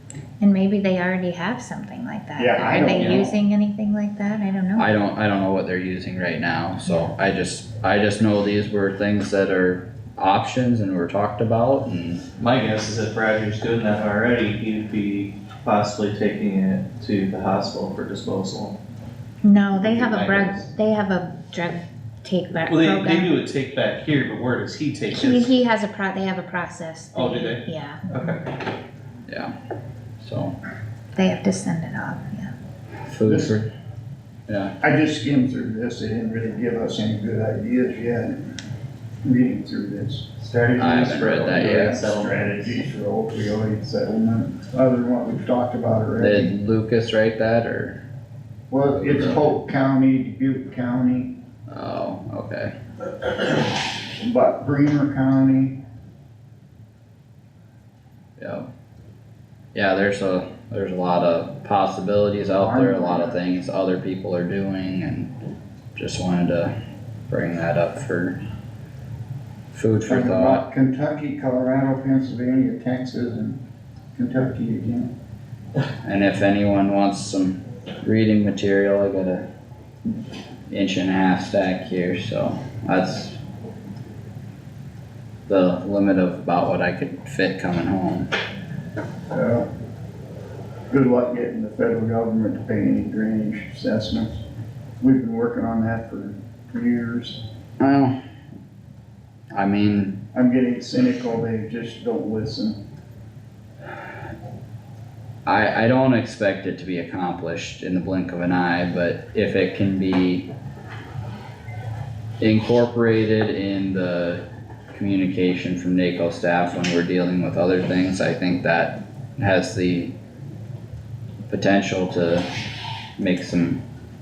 and maybe they already have something like that. Yeah, I Are don't they know. using anything like that? I don't know. I don't, I don't know what they're using right now, so I just, I just know these were things that are options and were talked about, and, My guess is if Roger's doing that already, he'd be possibly taking it to the hospital for disposal. No, they have I a drug, guess. they have a drug take back Well, they, they program. do a take back here, but where does he take He, his? he has a pro, they have a process. Oh, do they? Yeah, Okay, yeah, so. they have to send it off, yeah. Food This- for, yeah, I just skimmed through this, they didn't really give us any good ideas yet, reading through this. starting I haven't read that yet. Strategies for opioid settlement, other than what we've talked about already. did Lucas write that, or, Well, it's Polk County, Dubuque County, oh, okay, but Bremer County, yeah. Yeah, there's a, there's a lot of possibilities out there, a lot of things other people are doing, and just wanted to bring that up for food for talking thought. about Kentucky, Colorado, Pennsylvania, Texas, and Kentucky again. And if anyone wants some reading material, I got a inch and a half stack here, so that's the limit of about what I could fit coming home. Uh, Good luck getting the federal government to pay any drainage assessments. We've been working on that for years. Well, I mean, I'm getting cynical, they just don't listen. I, I don't expect it to be accomplished in the blink of an eye, but if it can be incorporated in the communication from NACO staff when we're dealing with other things, I think that has the potential to make some